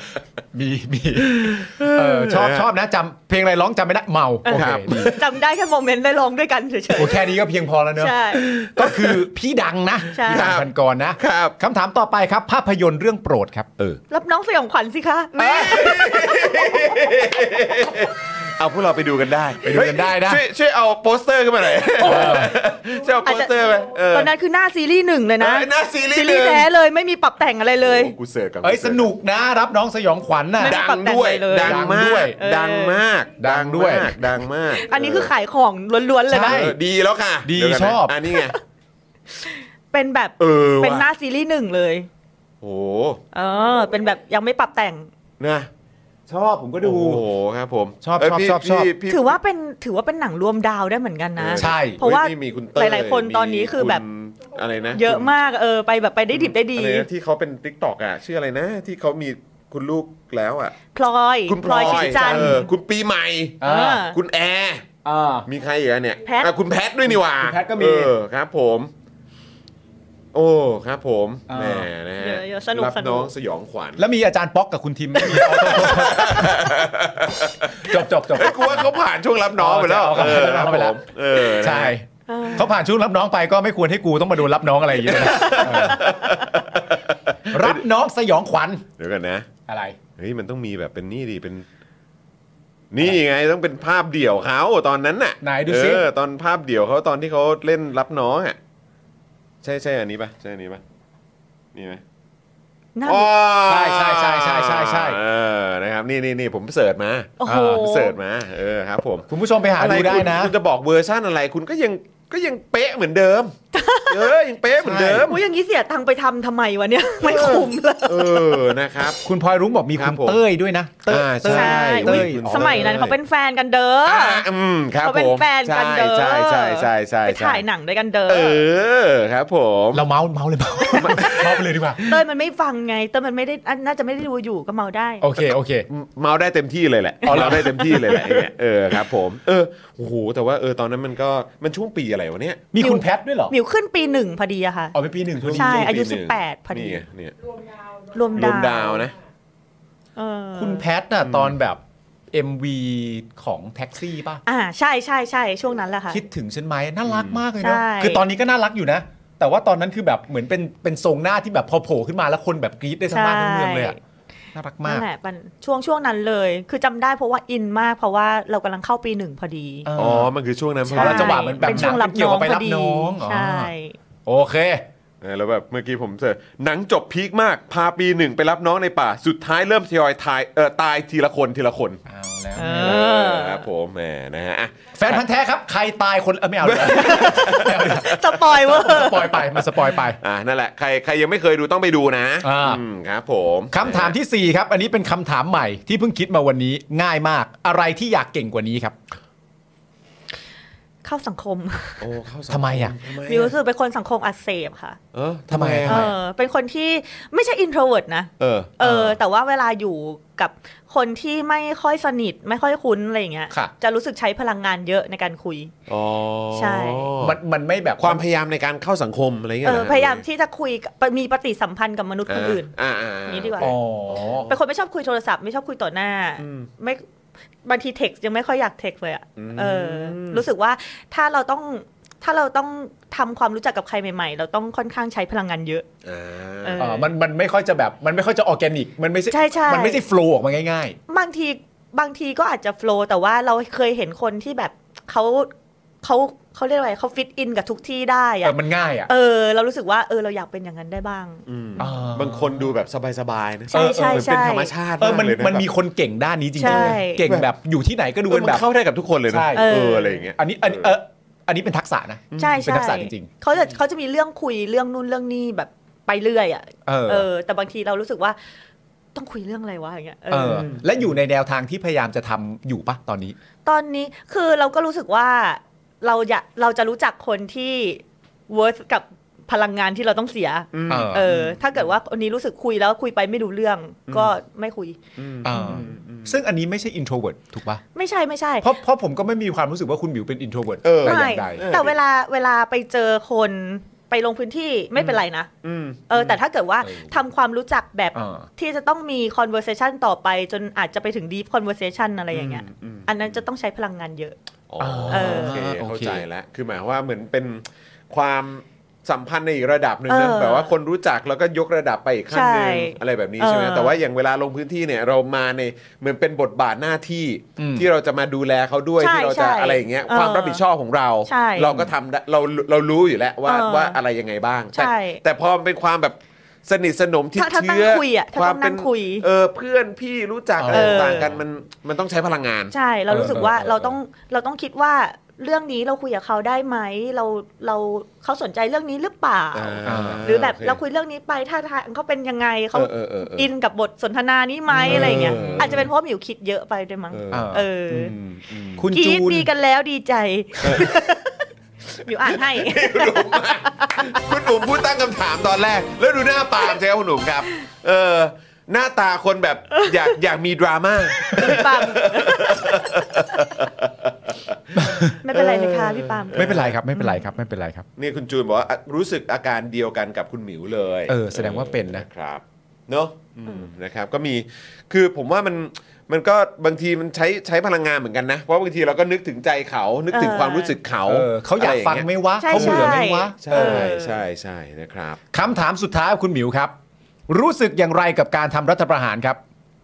มีมีเออชอบชอบนะจำเพลงอะไรร้องจำไม่ได้เมาโอ ค เครับ ดี จำได้แค่โมเมนต์ได้ร้องด้วยกันเฉย โอแค่นี้ก็เพียงพอแล้วเนอะ ๆ ใช่ ก็คือพี่ดังนะ ใช่ พี่ดังพันกรนะครับ คำถามต่อไปครับ ภาพยนตร์เรื่องโปรดครับ เออ รับน้องสยองขวัญสิคะแม่ เอาพวกเราไปดูกันได้ ไปดูกันได้นะ ช่วยช่วยเอาโปสเตอร์ขึ้นมาหน่อยช่วยเอาโปสเตอร์ไปเออ ตอนนั้นคือหน้าซีรีส์หนึ่งเลยนะ เออหน้าซีรี ซี ส์ รีส์ หนึ่ง แท้เลยไม่มีปรับแต่งอะไรเลย โอ้กูเสิร์ฟกัน เอ้ยสนุกนะรับน้องสยองขวัญน่ะ ไม่ ดังด้วย ไม่ได้ ดัง ปรับ มา แต่งอะไรเลย ก เออ ดังมาก ดังด้วย มากดังมาก อันนี้คือขายของล้วนๆเลย ใช่ นะ เออดีแล้วค่ะ ดี เยวกันนะ ชอบ อันนี้ไง เป็นแบบ เออว่ะ เป็นหน้าซีรีส์หนึ่งเลย โอ้ เออ เป็นแบบยังไม่ปรับแต่ง นะ ชอบผมก็ดู โอ้โหครับผม ชอบ เย ชอบ พี่ ชอบชอบ พี่พี่ ถือว่าเป็นถือว่าเป็นหนังรวมดาวได้เหมือนกันนะ ออ ใช่ เพราะว่า ฮ้ยนี่มีคุณเต้ หลายๆคน มี ตอนนี้คือแบบ ณอะไรนะ เยอะมากเออไปแบบไปได้ดิบได้ คุณ ดี อะไรนะที่เขาเป็นติ๊กตอกอ่ะชื่ออะไรนะ ที่เขามีคุณลูกแล้วอ่ะ พลอย คุณพลอย ชิดจันทร์ เออคุณปีใหม่ อ่า เออ คุณแอร์ อ่า มีใครอีกอะเนี่ย แพท อ่ะคุณแพทด้วยนี่หว่า คุณแพทก็มี เออครับผม โอ้ครับผม อ่า แหมนะฮะ เยอะๆสนุก รับ สนุก น้องสยองขวัญ แล้วมีอาจารย์ป๊อกกับคุณทิมไหม มีอ๋อจบจบจบ เฮ้ยกูว่าเขาผ่านช่วงรับน้องไปแล้ว อ๋อ เอ ใช่ อ เขาผ่านช่วงรับน้ ค อ รับ งไป ผ แล้วใช่เขาผ่านช่วงรับน้องเออมเออนะไปก็ไม่ควรให้กูต้องมาโดนรับน้องอะไรอย่างเงี้ยนะ เออรับน้องสยองขวัญ เดี๋ยวกันนะ อะไร เฮ้ยมันต้องมีแบบเป็นนี่ดีเป็น นี่ไงต้องเป็นภาพเดี่ยวเขาตอนนั้นน่ะ ไหนดูสิ เออตอนภาพเดี่ยวเขาตอนที่เขาเล่นรับน้องอ่ะใช่ใช่อันนี้ปะใช่อันนี้ปะนี่ไหม หน้า อ๋อ ใช่ใช่ใช่ใช่ใช่ใช่ เออนะครับนี่นี่นี่ผมเสิร์ชมา โอ้โห ผมเสิร์ชมาเออครับผม คุณผู้ชมไปหา อะไร ดูได้นะ คุณคุณจะบอกเวอร์ชั่นอะไรคุณก็ยังก็ยังเป๊ะเหมือนเดิม เออยังเป๊ะเหมือนเดิม อุ้ยอย่างนี้เสียตังค์ไปทำทำไมวะเนี่ย ไม่คุ้มเลย เออนะครับ คุณพลอยรุ้งบอกมี ครั คุ บ ณ ผม เต้ยด้วยนะเต้ย อ่าใช่ เต้ยใช่อุ๊ย เต้ย คุณ สมัยนั้นเขาเป็นแฟนกันเด้อ อ่าอืมครับ เขาเป็น ผม แฟนกันเด้อ ใช่ใช่ใช่ใช่ ไป ใช่ ถ่ายหนังด้วยกันเด้อ เออครับผม เราเมาส์เมาส์เลยเมา ส์เมาส์ไปเลยดีกว่า เต้ยมันไม่ฟังไง เต้ยมันไม่ได้อ่ะน่าจะไม่ได้ดูอยู่ก็เมาได้ โอเคโอเค เมาได้เต็มที่เลยแหละเมาได้เต็มที่เลยแหละไอ้เนี่ยเออครับผม เออโอ้โหแต่ว่าเออตอนนั้นมันก็มันช่วงปีอะไรวะเนี่ย มีคุณแพทด้วยเหรอ หมิวขึ้นปีหนึ่งพอดีอะค่ะ อ๋อเป็นปีหนึ่งช่วงนี้ ใช่ อายุ ปีหนึ่ง สิบแปดพอดี นี่ไงเนี่ย รวม ร ดาว มดาวนะ เออ คุณแพทน่ะตอนแบบ MV ของแท็กซี่ป่ะ อ่าใช่ใช่ใช่ช่วงนั้นแหละค่ะ คิดถึงฉันไหมน่ารักมากเลย ใช่ เนาะคือตอนนี้ก็น่ารักอยู่นะ แต่ว่าตอนนั้นคือแบบเหมือนเป็นเป็นทรงหน้าที่แบบพอโผล่ขึ้นมาแล้วคนแบบกรี๊ดได้ทั้งบ้านทั้งเมืองเลยอะน่ารักมา นั่ ก นแหละมันช่วงช่วงนั้นเลย คือจำได้เพราะว่าอินมากเพราะว่าเรากำลังเข้าปีหนึ่งพอดี เออ อ๋อมันคือช่วงนั้นพอ ใช่ ดี จังหวะมันแบบ เป็นช่วงรับ หนังเกี่ย น้ ว อ กั ง บไป พ รั อบ ดี น้องอ๋อ ใช่ โอเค เออแล้วแบบเมื่อกี้ผมเสิร์ชหนังจบพีคมากพาปีหนึ่งไปรับน้องในป่าสุดท้ายเริ่มทยอยตายเออตายทีละคนทีละคน เอาแล้ว เอ ไง อ ครับผมแหมนะฮะอ่ะ แฟนพันธ์แท้ครับ ใครตายคนเออไม่เอาเลย สปอยเวอ ส ร์ ปอยไปมาสปอยไป อ่ะนั่นแหละใครใครยังไม่เคยดูต้องไปดูนะ อ่า มครับผม คำถามทีสี่4 ครับ อันนี้เป็นคำถามใหม่ที่เพิ่งคิดมาวันนี้ง่ายมาก อะไรที่อยากเก่งกว่านี้ครับ เข้าสังคม โอ้เข้าสังค ทำไมอ่ะ ทำไม มิวรู้สึกเป็นคนสังคมอักเสบค่ะ เออทำไม เอ อ่ะ อ เป็นคนที่ไม่ใช่อินโทรเวิร์ดนะ เออ เออ เออ แต่ว่าเวลาอยู่กับคนที่ไม่ค่อยสนิท ไม่ค่อยคุ้นอะไรอย่างเงี้ย ค่ะ จะรู้สึกใช้พลังงานเยอะในการคุย อ๋อ ใช่ มันมันไม่แบบ ความพยายามในการเข้าสังคมอะไรเงี้ เอย อ นะ พยายามที่จะคุยกับมีปฏิสัมพันธ์กับมนุษย์คนอื่น อ่าอ่า อย่างนี้ดีกว่า อ๋อ เป็นคนไม่ชอบคุยโทรศัพท์ไม่ชอบคุยต่อหน้า อืม ไม่บางทีเท็กซ์ยังไม่ค่อยอยากเท็กซ์เลยอะ อืม เออ รู้สึกว่าถ้าเราต้องถ้าเราต้องทำความรู้จักกับใครใหม่ๆ เราต้องค่อนข้างใช้พลังงานเยอะ อ่า เออ เออมันมันไม่ค่อยจะแบบมันไม่ค่อยจะออร์แกนิก มันไม่ใช่ ใช่ใช่ มันไม่ใช่โฟลออกมาง่าย บางทีบางทีก็อาจจะโฟลว์แต่ว่าเราเคยเห็นคนที่แบบเขาเขาเขาเรียกอะไรเขาฟิตอินกับทุกที่ได้ ๆเอ อะ อมันง่ายอ่ะ เออ เรารู้สึกว่าเออเราอยากเป็นอย่างนั้นได้บ้าง อืม อ่า บางคนดูแบบสบายๆนะ ใช่ใช่ เหมือน ใช่ เป็นธรรมชาติ เออมัน ากลยะ มันมี แบบ คนเก่งด้านนี้จริงๆใช่เลยเก่งแบบอยู่ที่ไหนก็ดู เออ เป็น มั แบ น บ เข้าได้กับทุกคนเลยนะ ใช่ เอออะไรอย่างเงี้ย อันนี้อันนี้เอออันนี้เป็นทักษะนะ ใช่ เป็น ใช่ ทักษะจริง เขาจะเขาจะมีเรื่องคุยเรื่องนู่นเรื่องนี่แบบไปเรื่อยอะ ๆเออ เออ แต่บางทีเรารู้สึกว่า ต้องคุยเรื่องอะไรวะอย่างเงี้ยเอ เอ อ อ และอยู่ในแนวทางที่พยายามจะทำอยู่ปะตอนนี้ ตอนนี้คือเราก็รู้สึกว่าเราอยากเราจะรู้จักคนที่ worth กับพลังงานที่เราต้องเสีย ม เออ เออ ถ้าเกิดว่าวันนี้รู้สึกคุยแล้วคุยไปไม่รู้เรื่องก็ไม่คุย ม เอออ อืม ซึ่งอันนี้ไม่ใช่ introvert ถูกปะ ไม่ใช่ไม่ใช่ เพราะเพราะผมก็ไม่มีความรู้สึกว่าคุณหมิวเป็น introvert เออ แต่อ ไม่ ย่างใด แต่เวลาเวลาไปเจอคนไปลงพื้นที่ไม่เป็นไรนะ อืม เออ แต่ถ้าเกิดว่า เออ ทำความรู้จักแบบ เออ ที่จะต้องมี conversation ต่อไป จนอาจจะไปถึง deep conversation อะไรอย่างเงี้ย อืม อันนั้นจะต้องใช้พลังงานเยอะ อ๋อ เออ โอเค โอเค เข้าใจแล้ว คือหมายความว่าเหมือนเป็นความสัมพันธ์ในอีกระดับหนึ่งนะ เออ แบบว่าคนรู้จักแล้วก็ยกระดับไปอีกขั้นหนึ่ง ใช่ อะไรแบบนี้ใช่ไหม เออ แต่ว่าอย่างเวลาลงพื้นที่เนี่ยเรามาในเหมือนเป็นบทบาทหน้าที่ อืม ที่เราจะมาดูแลเขาด้วย ใช่ ที่เราจะ ใช่ อะไรอย่างเงี้ย เออ ความรับผิดชอบของเรา ใช่ เราก็ทำได้เราเรารู้อยู่แล้วว่า เออ ว่าอะไรยังไงบ้างแต่ ใช่ แต่พอมันเป็นความแบบสนิทสนมที่ ถ้าถ้า เชื่ นั่งคุยอะถ้าต้อง ความเป็ นั่งคุย เออเพื่อนพี่รู้จักอะไร เออ ต่างๆกันมันมันต้องใช้พลังงาน ใช่เรารู้สึกว่า เออเออ เราต้องเราต้องคิดว่าเรื่องนี้เราคุยกับเขาได้ไหมเราเราเขาสนใจเรื่องนี้หรือเปล่า อ่า หรือแบบ โค เราคุยเรื่องนี้ไปท่าทางเขาเป็นยังไงเขา เออเออเออเออ อินกับบทสนทนานี้ไหม เอออ อะไรอย่างเงี้ย เอออ อาจจะเป็นเพราะหมิวคิดเยอะไปด้วยมั้ง เออ เออ เออ อืมอืม คุณ กรี จู ด น ดีกันแล้วดี ใจหมิวอ่านให้ คุณหนุ่มพูดตั้งคำถามตอนแรก แล้วดูหน้าปาล์มใช่ไหมคุณหนุ่มครับ เออ หน้าตาคนแบบอยากอยากมีดราม่า พี่ ปาล์มไม่เป็นไรนะคะพี่ปาล์ม ไม่เป็นไรครับ ไม่เป็นไรครับไม่เป็นไรครับ นี่คุณจูนบอกว่าอ่ะรู้สึกอาการเดียวกันกับคุณหมิวเลย เออแสดงว่าเป็นนะ ครับเนอะอืมนะครับ ก็มีคือผมว่ามันมันก็บางทีมันใช้ใช้พลังงานเหมือนกันนะ เพราะบางทีเราก็นึกถึงใจเขานึกถึงความรู้สึกเขา เออเขาอยากฟังไหมวะ ใช่ เขาเบื่อ ใช่ ไหมวะ ใช่ เออ ใช่ใช่นะครับ คำถามสุดท้ายครับคุณหมิวครับ รู้สึกอย่างไรกับการทำรัฐประหารครับ